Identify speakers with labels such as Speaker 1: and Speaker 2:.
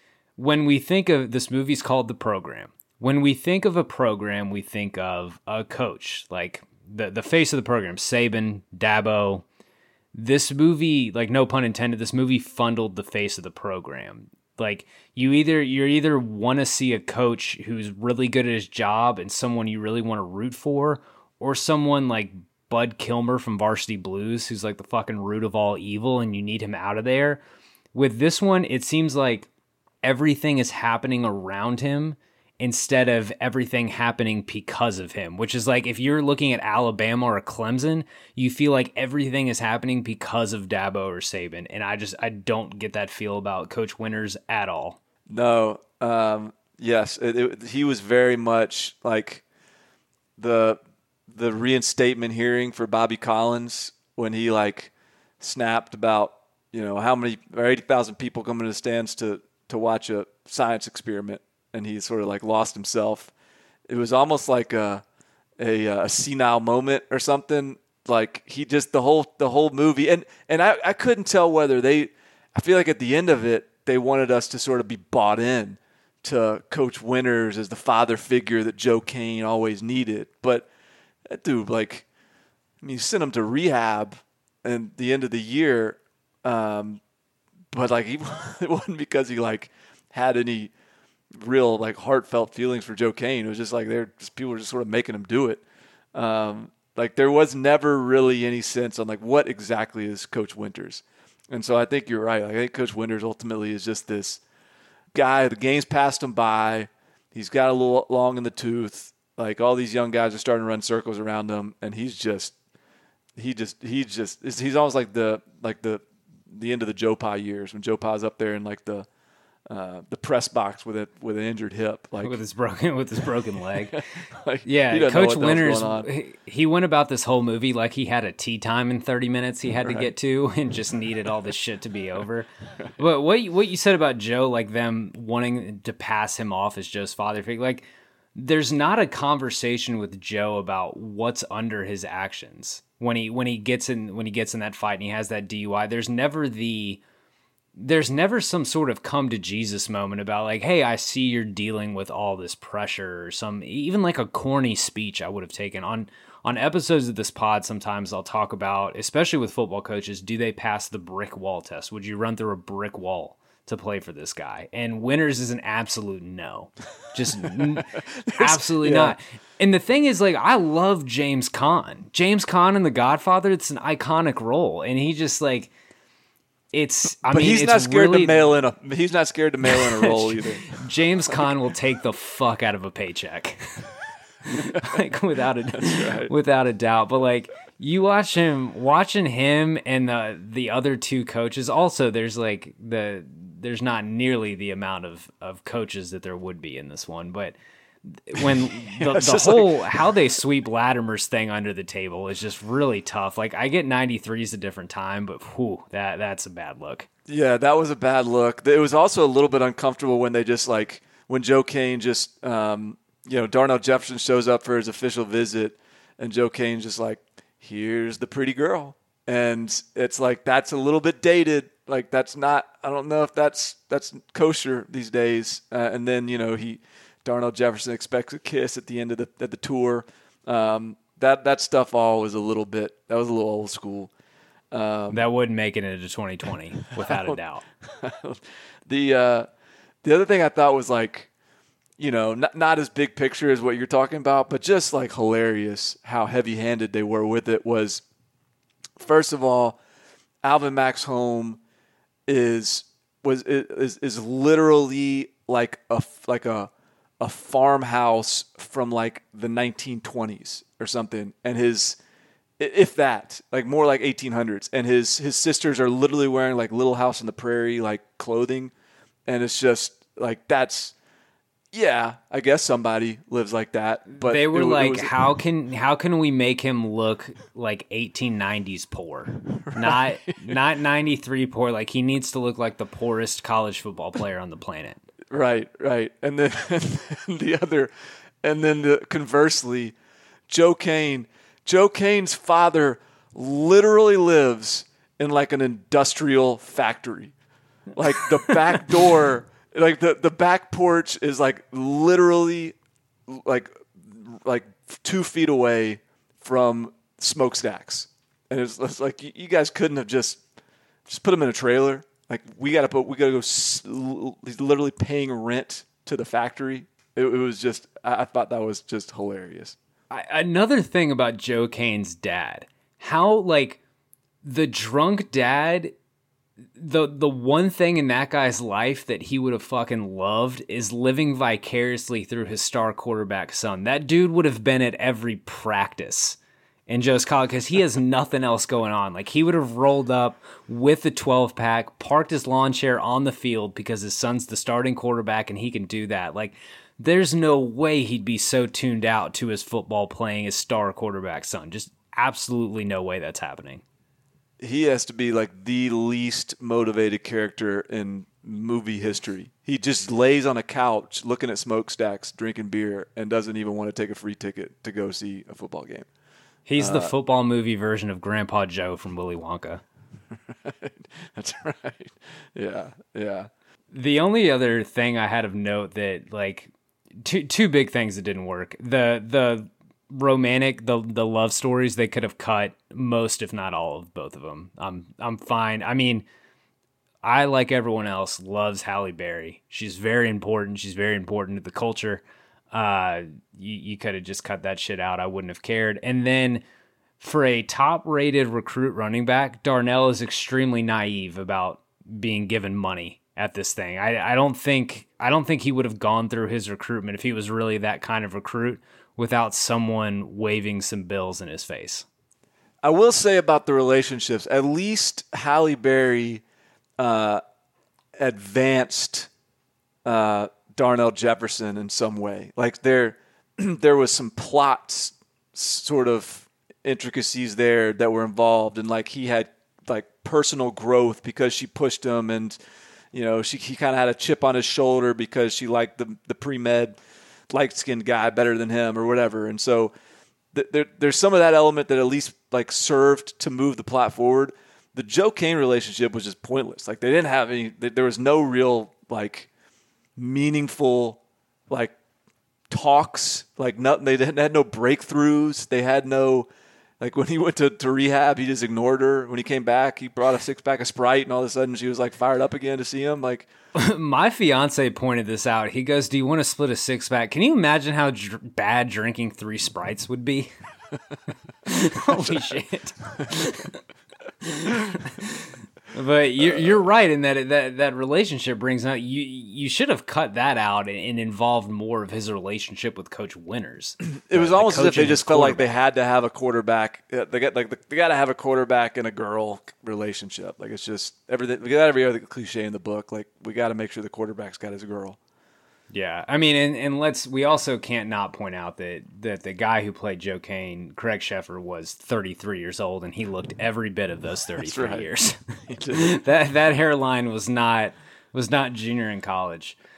Speaker 1: When we think of this movie's called The Program. When we think of a program, we think of a coach, like the the face of the program, Saban, Dabo. This movie, like no pun intended, this movie fundled the face of the program like you either you either want to see a coach who's really good at his job and someone you really want to root for or someone like Bud Kilmer from Varsity Blues who's like the fucking root of all evil and you need him out of there. With this one it seems like everything is happening around him instead of everything happening because of him, which is like if you're looking at Alabama or Clemson, you feel like everything is happening because of Dabo or Saban. And I just, I don't get that feel about Coach Winters at all.
Speaker 2: No. Um, yes. It, it, he was very much like the, the reinstatement hearing for Bobby Collins when he like snapped about, you know, how many, or 80,000 people coming to the stands to, to watch a science experiment and he sort of like lost himself. It was almost like a a, a senile moment or something. Like he just the whole the whole movie, and and I, I couldn't tell whether they. I feel like at the end of it, they wanted us to sort of be bought in to Coach Winters as the father figure that Joe Kane always needed. But that dude, like, I mean, you sent him to rehab and the end of the year, um, but like he, it wasn't because he like had any real like heartfelt feelings for Joe Kane. It was just like they're just people were just sort of making him do it. Um, like there was never really any sense on like what exactly is Coach Winters. And so I think you're right. Like, I think Coach Winters ultimately is just this guy. The game's passed him by. He's got a little long in the tooth. Like all these young guys are starting to run circles around him, and he's just, he just, he just, he's almost like the like the the end of the Joe Pa years when Joe Pa's up there in like the uh, the press box with it with an injured hip, like
Speaker 1: with his broken with his broken leg. like, yeah, Coach Winters he, he went about this whole movie like he had a tee time in thirty minutes he had right. to get to, and just needed all this shit to be over. But what what you said about Joe, like them wanting to pass him off as Joe's father figure, like there's not a conversation with Joe about what's under his actions when he when he gets in when he gets in that fight and he has that DUI. There's never the there's never some sort of come to Jesus moment about like, hey, I see you're dealing with all this pressure or some even like a corny speech I would have taken on on episodes of this pod sometimes I'll talk about, especially with football coaches, do they pass the brick wall test? Would you run through a brick wall to play for this guy? And Winters is an absolute no. Just absolutely yeah. not. And the thing is, like, I love James Caan. James Caan in The Godfather, it's an iconic role. And he just like it's I
Speaker 2: but
Speaker 1: mean,
Speaker 2: he's not scared really, to mail in a he's not scared to mail in a role either.
Speaker 1: James Caan will take the fuck out of a paycheck. like without a right. without a doubt. But like you watch him watching him and the the other two coaches also there's like the there's not nearly the amount of of coaches that there would be in this one, but when the, the whole like... how they sweep Latimer's thing under the table is just really tough. Like I get 93s a different time, but whew, that that's a bad look.
Speaker 2: Yeah, that was a bad look. It was also a little bit uncomfortable when they just like when Joe Kane just um, you know Darnell Jefferson shows up for his official visit, and Joe Kane's just like, "Here's the pretty girl," and it's like that's a little bit dated. Like that's not. I don't know if that's that's kosher these days. Uh, and then you know he Darnell Jefferson expects a kiss at the end of the at the tour. Um, that that stuff all was a little bit that was a little old school.
Speaker 1: Um, that wouldn't make it into 2020 without a doubt.
Speaker 2: the uh, the other thing I thought was like, you know, not not as big picture as what you're talking about, but just like hilarious how heavy handed they were with it was. First of all, Alvin Mack's home is was is is literally like a like a a farmhouse from like the 1920s or something, and his if that like more like 1800s, and his his sisters are literally wearing like Little House on the Prairie like clothing, and it's just like that's yeah, I guess somebody lives like that. But
Speaker 1: they were
Speaker 2: it,
Speaker 1: like,
Speaker 2: it was,
Speaker 1: how can how can we make him look like 1890s poor, not not 93 poor? Like he needs to look like the poorest college football player on the planet.
Speaker 2: Right, right, and then, and then the other, and then the, conversely, Joe Kane. Joe Kane's father literally lives in like an industrial factory, like the back door like the the back porch is like literally like like two feet away from smokestacks, and it's, it's like you, you, guys couldn't have just just put him in a trailer. Like we got to put we got to go. He's literally paying rent to the factory. It, it was just I, thought that was just hilarious.
Speaker 1: I, another thing about Joe Kane's dad, how like the drunk dad the the one thing in that guy's life that he would have fucking loved is living vicariously through his star quarterback son. That dude would have been at every practice in Joe's college because he has nothing else going on. Like he would have rolled up with the 12 pack, parked his lawn chair on the field because his son's the starting quarterback and he can do that. Like there's no way he'd be so tuned out to his football playing his star quarterback son. Just absolutely no way that's happening
Speaker 2: he has to be like the least motivated character in movie history. He just lays on a couch looking at smokestacks, drinking beer, and doesn't even want to take a free ticket to go see a football game.
Speaker 1: He's uh, the football movie version of Grandpa Joe from Willy Wonka.
Speaker 2: That's right. Yeah, yeah.
Speaker 1: The only other thing I had of note that like two two big things that didn't work. The the romantic the the love stories they could have cut most if not all of both of them i'm i'm fine i mean i like everyone else loves halle berry she's very important she's very important to the culture uh you, you could have just cut that shit out. I wouldn't have cared. And then for a top rated recruit running back darnell is extremely naive about being given money at this thing. I i don't think i don't think he would have gone through his recruitment if he was really that kind of recruit without someone waving some bills in his face.
Speaker 2: I will say about the relationships, at least Halle Berry uh, advanced uh, Darnell Jefferson in some way. Like there, there was some plots, sort of intricacies there that were involved, and like he had like personal growth because she pushed him, and you know she he kind of had a chip on his shoulder because she liked the the pre med light skinned guy better than him or whatever. And so th- there, there's some of that element that at least like served to move the plot forward. The Joe Kane relationship was just pointless. Like they didn't have any. There was no real like meaningful like talks. Like nothing. They didn't had no breakthroughs. They had no like when he went to, to rehab, he just ignored her. When he came back, he brought a six pack of Sprite, and all of a sudden she was like fired up again to see him. Like
Speaker 1: my fiance pointed this out. He goes, "Do you want to split a six pack? Can you imagine how dr- bad drinking three Sprites would be?" Holy shit! But you're uh, you're right in that that that relationship brings out you you should have cut that out and, involved more of his relationship with Coach Winters.
Speaker 2: It was almost as if they just felt like they had to have a quarterback. Uh, they got like they got to have a quarterback and a girl relationship. Like it's just everything. We got every other cliche in the book. Like we got to make sure the quarterback's got his girl.
Speaker 1: Yeah, I mean, and, and let's we also can't not point out that that the guy who played Joe Kane, Craig Sheffer, was 33 years old, and he looked every bit of those 33 right. years. that that hairline was not was not junior in college.